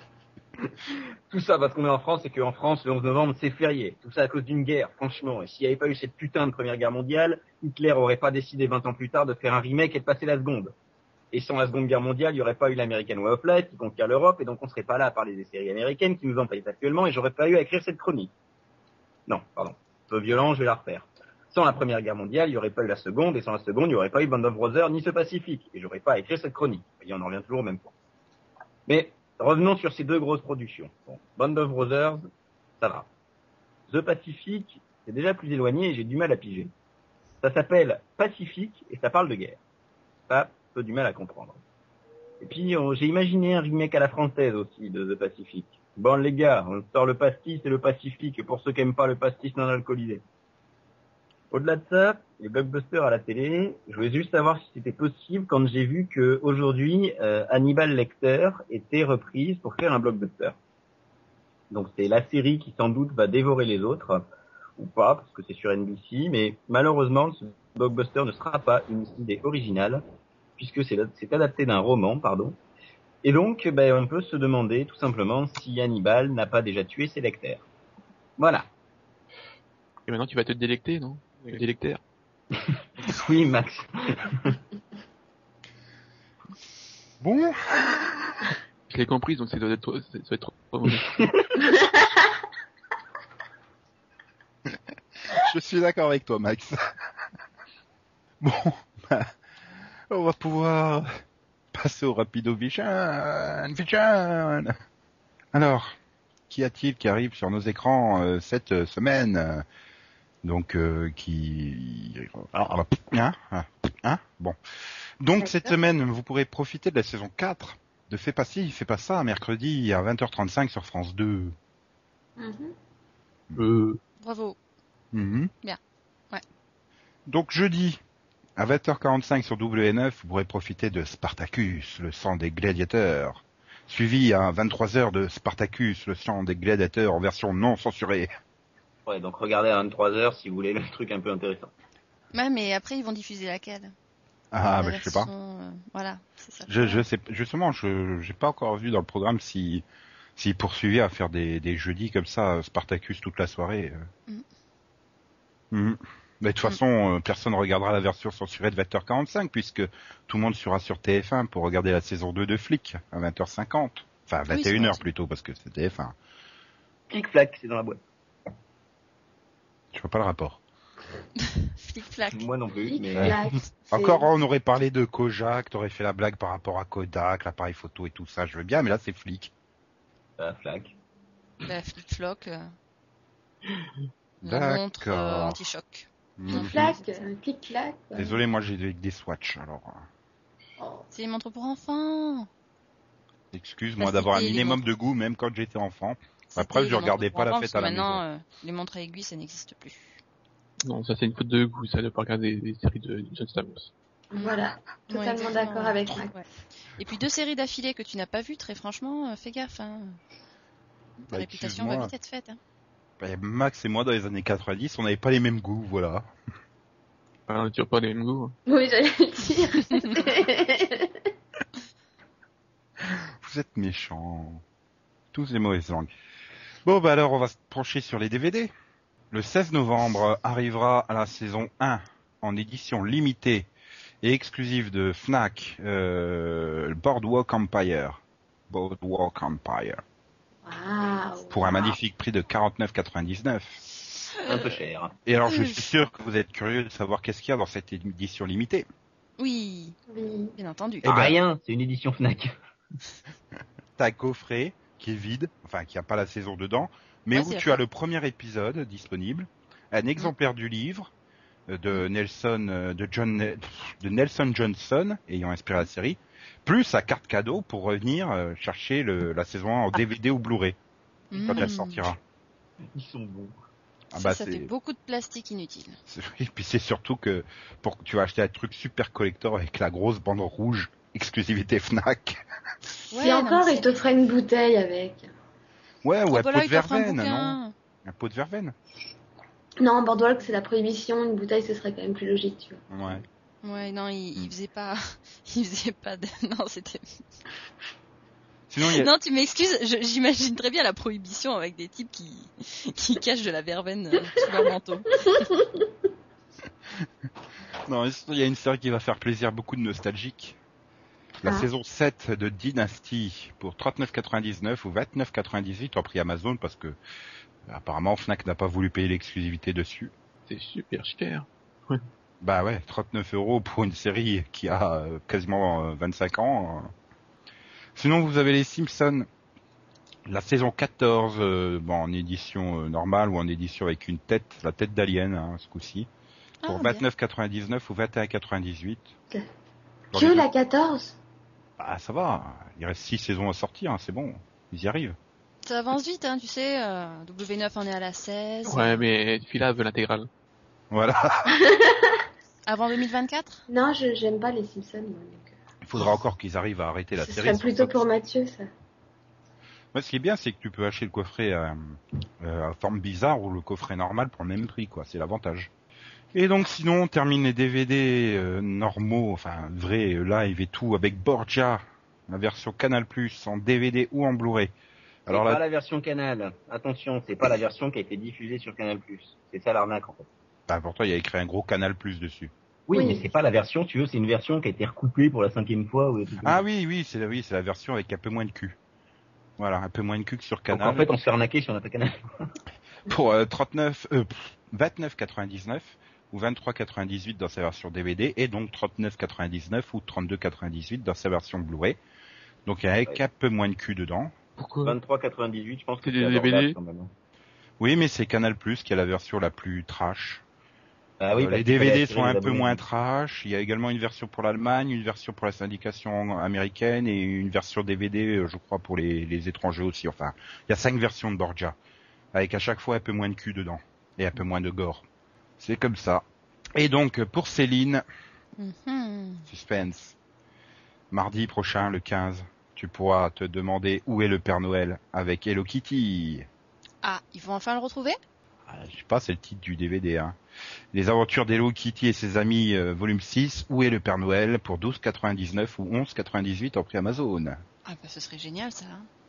Tout ça parce qu'on est en France et qu'en France, le 11 novembre, c'est férié. Tout ça à cause d'une guerre, franchement. Et s'il n'y avait pas eu cette putain de première guerre mondiale, Hitler aurait pas décidé 20 ans plus tard de faire un remake et de passer la seconde. Et sans la seconde guerre mondiale, il n'y aurait pas eu l'American Way of Life qui conquiert l'Europe et donc on serait pas là à parler des séries américaines qui nous empêchent actuellement et j'aurais pas eu à écrire cette chronique. Non, pardon. Peu violent, je vais la refaire. Sans la Première Guerre mondiale, il n'y aurait pas eu la Seconde, et sans la Seconde, il n'y aurait pas eu Band of Brothers ni ce Pacifique, et j'aurais pas écrit cette chronique. Vous voyez, on en revient toujours au même point. Mais revenons sur ces deux grosses productions. Bon, Band of Brothers, ça va. The Pacifique, c'est déjà plus éloigné et j'ai du mal à piger. Ça s'appelle Pacifique et ça parle de guerre. Ça, peu du mal à comprendre. Et puis, on- j'ai imaginé un remake à la française aussi de The Pacifique. Bon, les gars, on sort le pastis et le Pacifique pour ceux qui aiment pas le pastis non alcoolisé. Au-delà de ça, les blockbusters à la télé, je voulais juste savoir si c'était possible quand j'ai vu que aujourd'hui euh, Hannibal Lecter était reprise pour faire un blockbuster. Donc c'est la série qui sans doute va dévorer les autres ou pas parce que c'est sur NBC, mais malheureusement ce blockbuster ne sera pas une idée originale puisque c'est c'est adapté d'un roman, pardon. Et donc ben, on peut se demander tout simplement si Hannibal n'a pas déjà tué ses lecteurs. Voilà. Et maintenant, tu vas te délecter, non Le Délectaire. Oui Max. Bon, Je l'ai comprise, donc ça doit être, trop- ça doit être trop mauvais. je suis d'accord avec toi Max. Bon, bah, on va pouvoir passer au Rapido Vision, Vision. Alors, qu'y a-t-il qui arrive sur nos écrans euh, cette euh, semaine euh, Donc, euh, qui... Alors, hein, hein, hein, bon. Donc, cette semaine, vous pourrez profiter de la saison 4 de Fais pas ci, fais pas ça, mercredi à 20h35 sur France 2. Mm-hmm. Mhm. Euh, Bravo. Mhm. Bien. Ouais. Donc, jeudi, à 20h45 sur W9, vous pourrez profiter de Spartacus, le sang des gladiateurs. Suivi à 23h de Spartacus, le sang des gladiateurs en version non censurée. Ouais, donc regardez à 23h si vous voulez le truc un peu intéressant. Ouais, mais après, ils vont diffuser laquelle Ah, La bah, je sais pas. version, euh, voilà, c'est ça. Je, je sais, justement, je, j'ai pas encore vu dans le programme si, s'ils poursuivaient à faire des, des jeudis comme ça, euh, Spartacus toute la soirée. euh. Mhm. Mais de toute Mm. façon, euh, personne regardera la version censurée de 20h45 puisque tout le monde sera sur TF1 pour regarder la saison 2 de Flic à 20h50. Enfin, Oui, c'est 21h vrai. plutôt parce que c'est TF1. Clic-flac, c'est dans la boîte. Je vois pas le rapport. Flic-flac. Mm. Moi non plus, mais... Tic-tac, c'est- Encore, on aurait parlé de Kojak, t'aurais fait la blague par rapport à Kodak, l'appareil photo et tout ça, je veux bien, mais là c'est Flic. Ah, flac. Bah, flic-floc. euh, la D'accord. montre euh, anti-choc. Mhm. Clac, euh, clic-clac. quoi. Désolé, moi j'ai des, des swatchs, alors euh, Oh. C'est les montres pour enfants. excuse-moi Bah, d'avoir un c'était les minimum montres. de goût, même quand j'étais enfant. C'était preuve, les je regardais montres pas pour la enfants, fête parce à que la maintenant, euh, les montres à aiguilles, ça n'existe plus. non, ça c'est une faute de goût, ça de pas regarder des séries de de John Stamos. Ouais, Voilà, totalement exactement. d'accord avec Max. Ouais. Et puis deux séries d'affilée que tu n'as pas vues, très franchement, euh, fais gaffe. Hein. Ta Bah, réputation va excuse-moi. vite être faite. Hein. Bah, Max et moi, dans les années 90, on n'avait pas les mêmes goûts, voilà. Enfin, on n'a toujours pas les mêmes goûts. hein. Oui, j'allais le dire. Vous êtes méchants. Tous les mauvaises langues. Bon, bah alors, on va se pencher sur les DVD. Le 16 novembre arrivera à la saison 1 en édition limitée et exclusive de Fnac euh, Boardwalk Empire. Boardwalk Empire. Waouh. Pour Ah. un magnifique prix de 49,99. Un peu cher. Et alors Hmm. je suis sûr que vous êtes curieux de savoir qu'est-ce qu'il y a dans cette édition limitée. Oui, Ah, Oui. bien Eh entendu. ben. Rien, c'est une édition Fnac. T'as coffret qui est vide, enfin qui a pas la saison dedans, mais Ouais, où c'est tu as le premier épisode disponible, un exemplaire du livre euh, de Mm. Nelson euh, de John de Nelson Johnson ayant inspiré la série, plus sa carte cadeau pour revenir euh, chercher le, la saison Ah. 1 en DVD ou Blu-ray quand elle Hmm. sortira. Ils sont bons. Ah Ça, bah, ça c'est- fait beaucoup de plastique inutile. C'est- Et puis c'est surtout que pour tu vas acheter un truc super collector avec la grosse bande rouge exclusivité Fnac. Et non, encore, mais il c'est- t'offrait une bouteille avec. Ouais, Ah, ou Oh, un voilà, pot de il t'offre un verveine, non bouquin. Un pot de verveine. Non, Boardwalk, c'est la prohibition. Une bouteille, ce serait quand même plus logique, tu vois. Ouais. Ouais, non, il, Hmm. il faisait pas, il faisait pas de, non, c'était, Sinon il y a- non, tu m'excuses, je- j'imagine très bien la prohibition avec des types qui, qui cachent de la verveine euh, sous leur manteau. non, mais sinon, il y a une série qui va faire plaisir à beaucoup de nostalgiques. La Ah. saison 7 de Dynasty pour 39,99 ou 29,98 en prix Amazon parce que apparemment Fnac n'a pas voulu payer l'exclusivité dessus. C'est super cher. Bah ouais, 39 euros pour une série qui a euh, quasiment euh, 25 ans. euh. Sinon, vous avez les Simpsons, la saison 14, euh, bon, en édition euh, normale ou en édition avec une tête, la tête d'Alien, hein, ce coup-ci, pour Ah, bien. 29,99 ou 21,98. Que- Dans Que les- la 14 Ah, ça va, il reste 6 saisons à sortir, hein, c'est bon, ils y arrivent. Ça avance vite, hein, tu sais, euh, W9 on est à la 16. Ouais, mais Fila veut l'intégrale. Voilà, Avant 2024 Non, je j'aime pas les Simpsons. moi, donc, euh, il faudra encore qu'ils arrivent à arrêter la Ce série. serait plutôt pour Mathieu, ça. Moi, ce qui est bien, c'est que tu peux acheter le coffret euh, euh, à forme bizarre ou le coffret normal pour le même prix, quoi. C'est l'avantage. Et donc, sinon, on termine les DVD euh, normaux, enfin vrais, euh, live et tout, avec Borgia, la version Canal Plus en DVD ou en Blu-ray. Alors Alors pas là, la version Canal. Attention, c'est pas la version qui a été diffusée sur Canal+. C'est ça l'arnaque en fait. bah, pour toi, il y a écrit un gros Canal Plus dessus. Oui, Oui. mais c'est pas la version, tu veux, c'est une version qui a été recoupée pour la cinquième fois. Ou des trucs comme Ah ça. oui, oui, c'est oui, c'est la version avec un peu moins de cul. Voilà, un peu moins de cul que sur Donc Canal. en fait, on se fait arnaquer si on n'a pas Canal. pour euh, 39 euh, pff, 29,99 ou 23,98 dans sa version DVD et donc 39,99 ou 32,98 dans sa version Blu-ray. Donc il y a un peu moins de cul dedans. Pourquoi 23,98, je pense que C'est c'est des abordable, DVD. quand même. hein. Oui, mais c'est Canal Plus qui a la version la plus trash. Ah oui, Euh, parce les qu'il fallait DVD attirer sont les un peu abonnés. moins trash. Il y a également une version pour l'Allemagne, une version pour la syndication américaine et une version DVD, euh, je crois, pour les, les étrangers aussi. Enfin, il y a cinq versions de Borgia, avec à chaque fois un peu moins de cul dedans et un peu moins de gore. C'est comme ça. Et donc pour Céline, Mhm. suspense. Mardi prochain, le 15, tu pourras te demander où est le Père Noël avec Hello Kitty. Ah, ils vont enfin le retrouver Ah, Je sais pas, c'est le titre du DVD. Hein. Les aventures d'Hello Kitty et ses amis, euh, volume 6, Où est le Père Noël pour 12,99 ou 11,98 en prix Amazon. Ah bah ce serait génial ça.